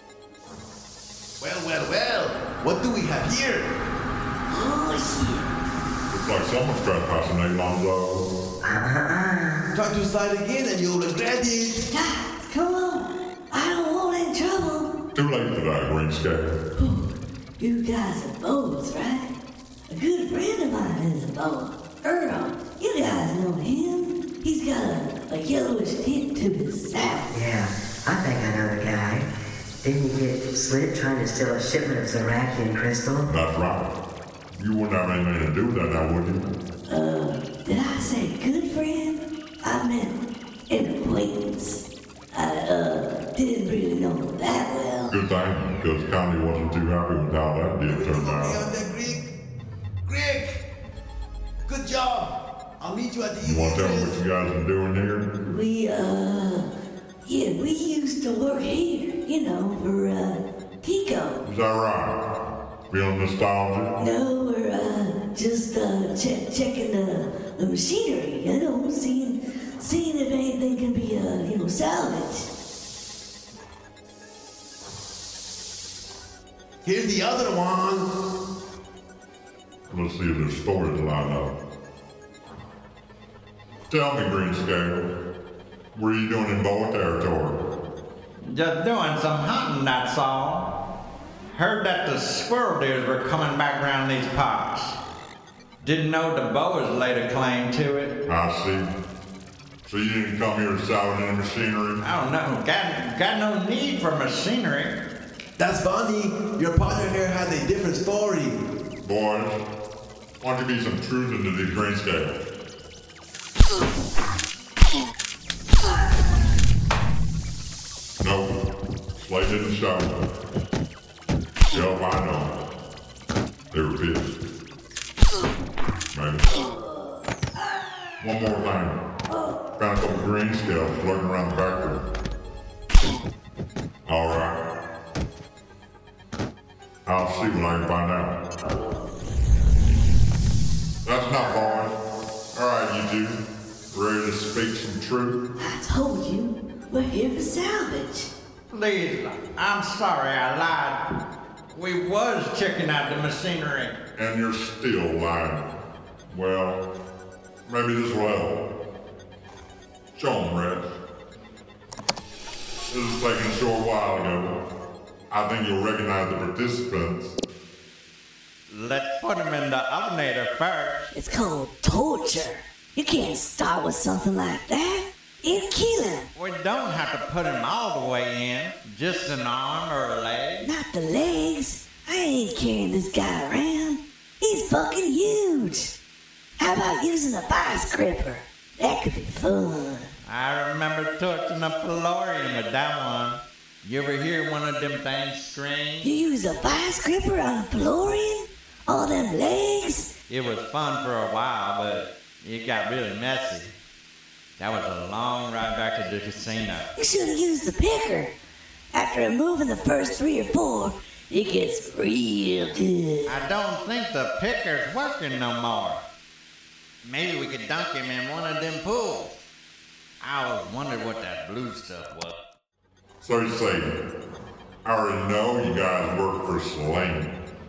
Well, well, well. What do we have here? Oh, Looks like someone's trying to fascinate Lonzo. Try to slide again and you'll regret it. shit. Guys, come on. I don't want any trouble. Too late for that, Greenscape. You guys are bows, right? A good friend of mine is a bow. Earl, you guys know him. He's got a, a yellowish tint to his saddle. Yeah, I think I know the guy. Didn't he get slit trying to steal a shipment of Zerakian crystal? That's right. You wouldn't have anything to do with that now, would you? Did I say good friend? I meant an acquaintance. I uh didn't really know him that well. Good thing, because Connie wasn't too happy with how that deal Look on turned out. the Greek. Greek! Good job. I'll meet you at the You want to tell me easy what you guys are doing here? We uh yeah, we used to work here, you know, for uh Pico. Is that right? Feeling nostalgic? No, we're uh just uh check, checking the, the machinery, you know, seeing seeing if anything can be uh you know salvaged. Here's the other one. Let's see if their stories line up. Tell me, Greenscale, what are you doing in Boa territory? Just doing some hunting, that's all. Heard that the squirrel deers were coming back round these parts. Didn't know the boas laid a claim to it. I see. So you didn't come here to salvage any machinery? I don't know. Got got no need for machinery. That's funny. Your partner here has a different story. Boys, why don't you be some truth into these Greenscale? No, Slade didn't show. Yep, I know. They were pissed. Maybe. One more thing. Found a couple green scales floating around the back room. All right. I'll see what I can find out. That's not hard. All right, you two. Ready to speak some truth? I told you, we're here for salvage. Please, I'm sorry I lied. We was checking out the machinery. And you're still lying. Well, maybe this will help. Show 'em, Red. This is taken a short while ago. I think you'll recognize the participants. Let's put him in the ovenator first. It's called torture. You can't start with something like that. It'd kill him. We don't have to put him all the way in. Just an arm or a leg. Not the legs. I ain't carrying this guy around. He's fucking huge. How about using a vice gripper? That could be fun. I remember touching a polarium with that one. You ever hear one of them things scream? You use a vice gripper on a Pelorian? All them legs? It was fun for a while, but it got really messy. That was a long ride back to the casino. You should have used the picker. After removing the first three or four, it gets real good. I don't think the picker's working no more. Maybe we could dunk him in one of them pools. I always wondered what that blue stuff was. So you see, I already know you guys work for Selene.